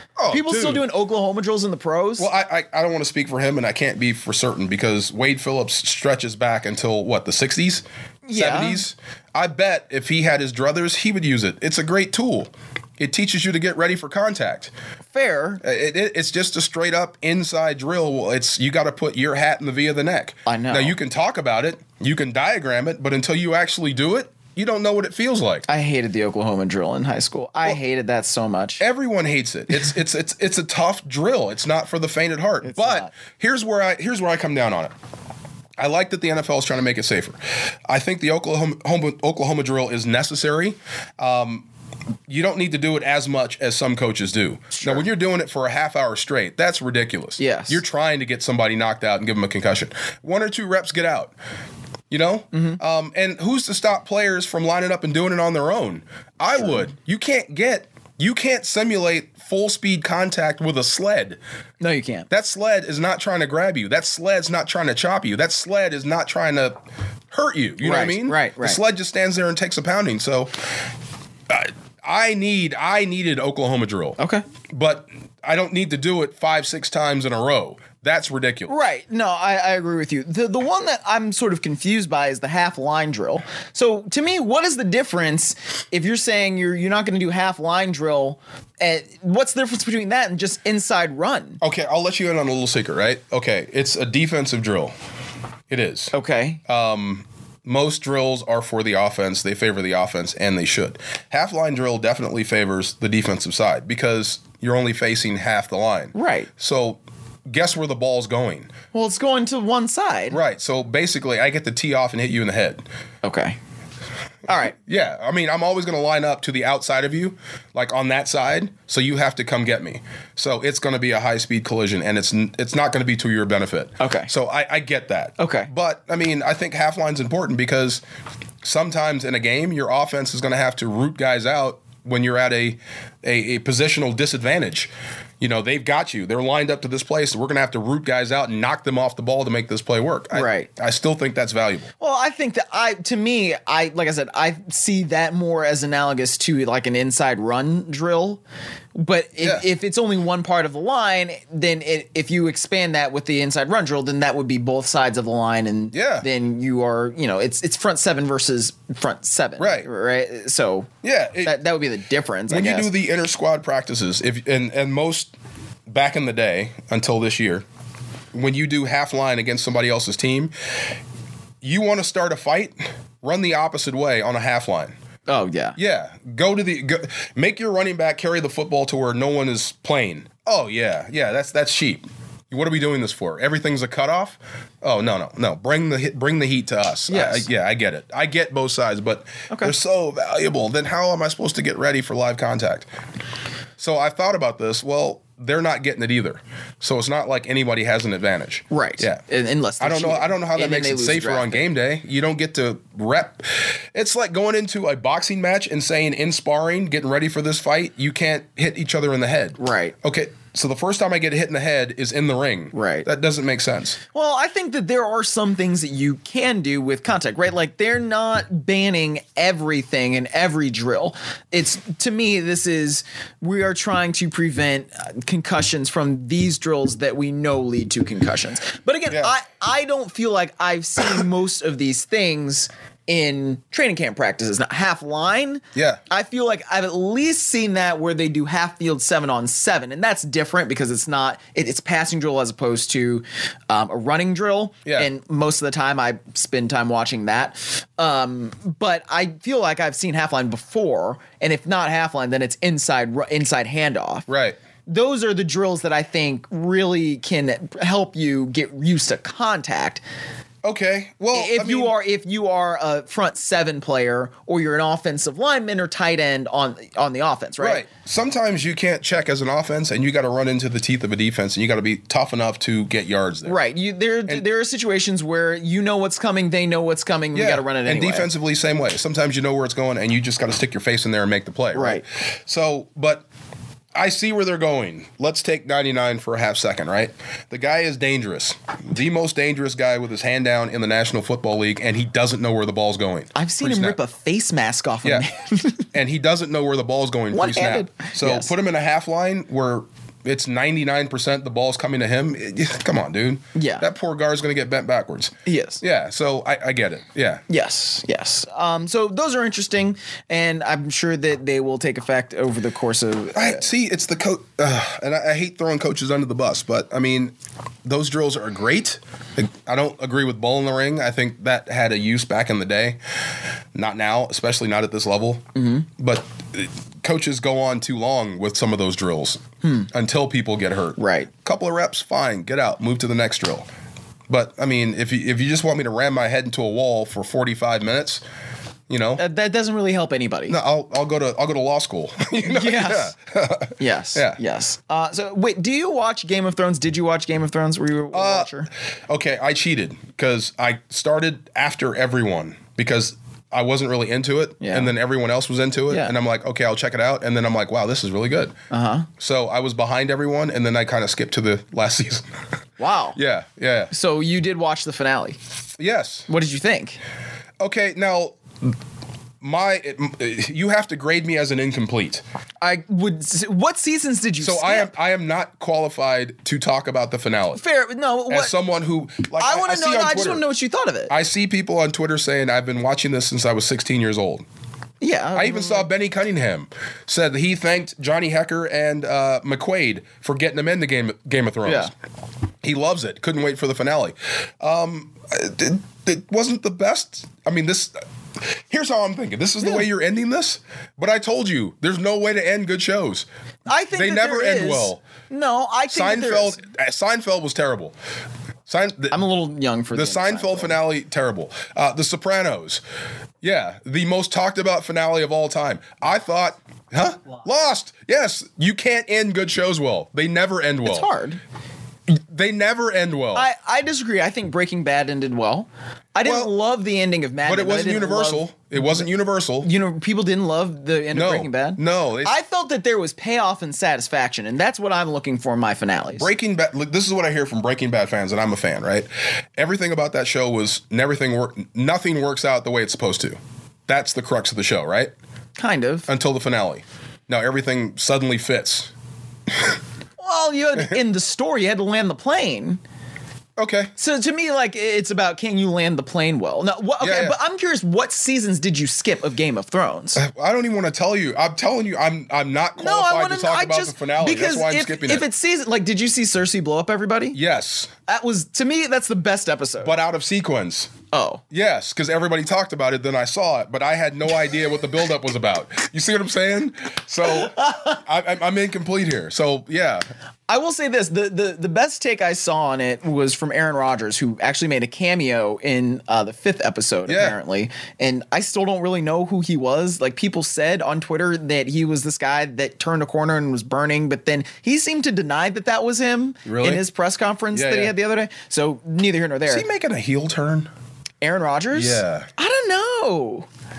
Oh, People still dude. doing Oklahoma drills in the pros. Well, I, I I don't want to speak for him, and I can't be for certain because Wade Phillips stretches back until what the sixties, Yeah. seventies. I bet if he had his druthers, he would use it. It's a great tool. It teaches you to get ready for contact. Fair. Uh, It, it, it's just a straight up inside drill. Well, It's you got to put your hat in the V of the neck. I know. Now you can talk about it, you can diagram it, but until you actually do it, you don't know what it feels like. I hated the Oklahoma drill in high school. I hated that so much. Everyone hates it. It's it's it's it's a tough drill. It's not for the faint at heart. but not. here's where I here's where I come down on it. I like that the NFL is trying to make it safer. I think the Oklahoma Oklahoma drill is necessary. Um, you don't need to do it as much as some coaches do. Now, when you're doing it for a half hour straight, that's ridiculous. Yes. You're trying to get somebody knocked out and give them a concussion. One or two reps get out. You know? Um, and who's to stop players from lining up and doing it on their own? I would. You can't get, you can't simulate full speed contact with a sled. No, you can't. That sled is not trying to grab you. That sled's not trying to chop you. That sled is not trying to hurt you. You know what I Right, mean? right, The right. sled just stands there and takes a pounding. So I, I need I needed Oklahoma drill. okay. But I don't need to do it five, six times in a row. That's ridiculous. Right. No, I, I agree with you. The the one that I'm sort of confused by is the half line drill. So to me, what is the difference if you're saying you're you're not going to do half line drill? And what's the difference between that and just inside run? Okay, I'll let you in on a little secret, right? Okay, it's a defensive drill. It is. Okay. most drills are for the offense. They favor the offense, and they should. Half line drill definitely favors the defensive side because you're only facing half the line. Right. So, guess where the ball's going? well, it's going to one side. Right. So basically, I get to tee off and hit you in the head. Okay. All right. Yeah. I mean, I'm always going to line up to the outside of you, like on that side. So you have to come get me. So it's going to be a high speed collision, and it's n- it's not going to be to your benefit. Okay. So I, I get that. Okay. But I mean, I think half line's important because sometimes in a game, your offense is going to have to root guys out when you're at a, a a positional disadvantage. You know, they've got you. They're lined up to this place. We're going to have to root guys out and knock them off the ball to make this play work. I- Right. I still think that's valuable. Well, I think that I, to me, I like I said, I see that more as analogous to like an inside run drill. But if, Yeah. if it's only one part of the line, then it, if you expand that with the inside run drill, then that would be both sides of the line, and Yeah. then you are, you know, it's it's front seven versus front seven, Right. Right. So Yeah, it- that that would be the difference. when I you guess. do the inter squad practices if and and most back in the day until this year when you do half line against somebody else's team you want to start a fight run the opposite way on a half line oh yeah, yeah go to the go, make your running back carry the football to where no one is playing oh yeah yeah that's that's cheap what are we doing this for? Everything's a cutoff. Oh no no no! Bring the hit- bring the heat to us. Yes. I- yeah, I get it. I get both sides, but Okay. they're so valuable. Then how am I supposed to get ready for live contact? So I've thought about this. Well, they're not getting it either. So it's not like anybody has an advantage. right. Yeah. Un- unless I don't know. I don't know how that And then makes they it lose safer on draft pick. game day. You don't get to rep. It's like going into a boxing match and saying in sparring, getting ready for this fight, you can't hit each other in the head. Right. Okay. So the first time I get hit in the head is in the ring. Right. That doesn't make sense. Well, I think that there are some things that you can do with contact, right? Like they're not banning everything in every drill. It's to me, this is we are trying to prevent uh, concussions from these drills that we know lead to concussions. But again, Yeah. I I don't feel like I've seen most of these things in training camp practices. Not half line. Yeah. I feel like I've at least seen that where they do half field seven on seven, and that's different because it's not it, it's passing drill as opposed to um, a running drill. Yeah. And most of the time, I spend time watching that. Um, but I feel like I've seen half line before, and if not half line, then it's inside ru- inside handoff. Right. Those are the drills that I think really can help you get used to contact Okay. Well, if I you mean- are if you are a front seven player or you're an offensive lineman or tight end on on the offense, right? Right. Sometimes you can't check as an offense, and you got to run into the teeth of a defense, and you got to be tough enough to get yards there. Right. You there there are situations where you know what's coming, they know what's coming, we got to run it anyway. And defensively, same way. Sometimes you know where it's going, and you just got to stick your face in there and make the play. Right. So, but I see where they're going. Let's take 99 for a half second, right? The guy is dangerous, the most dangerous guy with his hand down in the National Football League, and he doesn't know where the ball's going. I've seen him rip a face mask off of Yeah. me. and he doesn't know where the ball's going pre snap. One-handed. So Yes. put him in a half line where it's 99% the ball's coming to him. It- Come on, dude. Yeah. That poor guard's going to get bent backwards. Yes. Yeah. So I, I get it. Yeah. Yes, yes. Um, so those are interesting, and I'm sure that they will take effect over the course of. I see. It's the coach, uh, and I, I hate throwing coaches under the bus, but I mean, those drills are great. I, I don't agree with ball in the ring. I think that had a use back in the day, not now, especially not at this level. Mm-hmm. But uh, coaches go on too long with some of those drills until people get hurt. Hmm. Right. Couple of reps, fine. Get out. Move to the next drill. But I mean, if you, if you just want me to ram my head into a wall for 45 minutes, you know, That, that doesn't really help anybody. no, I'll I'll go to I'll go to law school. you know? Yes. yes. Yeah. Yes. Uh, so wait, do you watch Game of Thrones? Did you watch Game of Thrones? Were you Uh, a watcher? Okay, I cheated because I started after everyone because I wasn't really into it, Yeah. and then everyone else was into it, Yeah. Uh-huh. and I'm like, okay, I'll check it out, and then I'm like, wow, this is really good. Uh huh. So I was behind everyone, and then I kind of skipped to the last season. Wow. yeah, yeah, So you did watch the finale. yes. What did you think? Okay, now my it, you have to grade me as an incomplete. I would. s- What seasons did you? So I am skip? I am not qualified to talk about the finale. fair. No. What, As someone who like I want to see know. no, on I just Twitter- want to know what you thought of it. I see people on Twitter saying I've been watching this since I was 16 years old. yeah. I even saw Benny Cunningham said that he thanked Johnny Hecker and uh, McQuaid for getting them into Game Game of Thrones. Yeah. He loves it. Couldn't wait for the finale. Um, it, it wasn't the best. I mean, this. Here's how I'm thinking. This is the way you're ending this. But I told you, there's no way to end good shows. I think they that never there end is- well. No, I think that there is. Seinfeld. uh, Seinfeld was terrible. Sein, the, I'm a little young for the the end of Seinfeld finale, terrible. Uh, the Sopranos, yeah, the most talked about finale of all time. I thought, huh? Lost. Yes, you can't end good shows well. They never end well. It's hard. They never end well. I, I disagree. I think Breaking Bad ended well. I didn't Well, love the ending of Mad but it Men. I wasn't didn't universal. love- it wasn't universal. you know, people didn't love the end No. of Breaking Bad. No, they- I felt that there was payoff and satisfaction, and that's what I'm looking for in my finales. Breaking Bad. Look, this is what I hear from Breaking Bad fans, and I'm a fan, right? Everything about that show was everything work. Nothing works out the way it's supposed to. That's the crux of the show, right? kind of. Until the finale. Now everything suddenly fits. well, you had, in the story, you had to land the plane. Okay. So to me, like it's about can you land the plane well? No, what, okay, Yeah, yeah. but I'm curious, what seasons did you skip of Game of Thrones? I don't even want to tell you. I'm telling you, I'm I'm not qualified wanna to know- talk about the finale. That's why I'm if, skipping if it. it's season, like, did you see Cersei blow up everybody? yes, That was to me, that's the best episode. but out of sequence. oh, Yes, because everybody talked about it. Then I saw it, but I had no idea what the buildup was about. You see what I'm saying? So I, I'm, I'm incomplete here. So yeah, I will say this: the, the the best take I saw on it was from Aaron Rodgers, who actually made a cameo in uh, the fifth episode, Yeah. apparently. And I still don't really know who he was. Like people said on Twitter that he was this guy that turned a corner and was burning, but then he seemed to deny that that was him Really? in his press conference Yeah, that he yeah. had the other day. So neither here nor there. is he making a heel turn? Aaron Rodgers? Yeah. I don't know.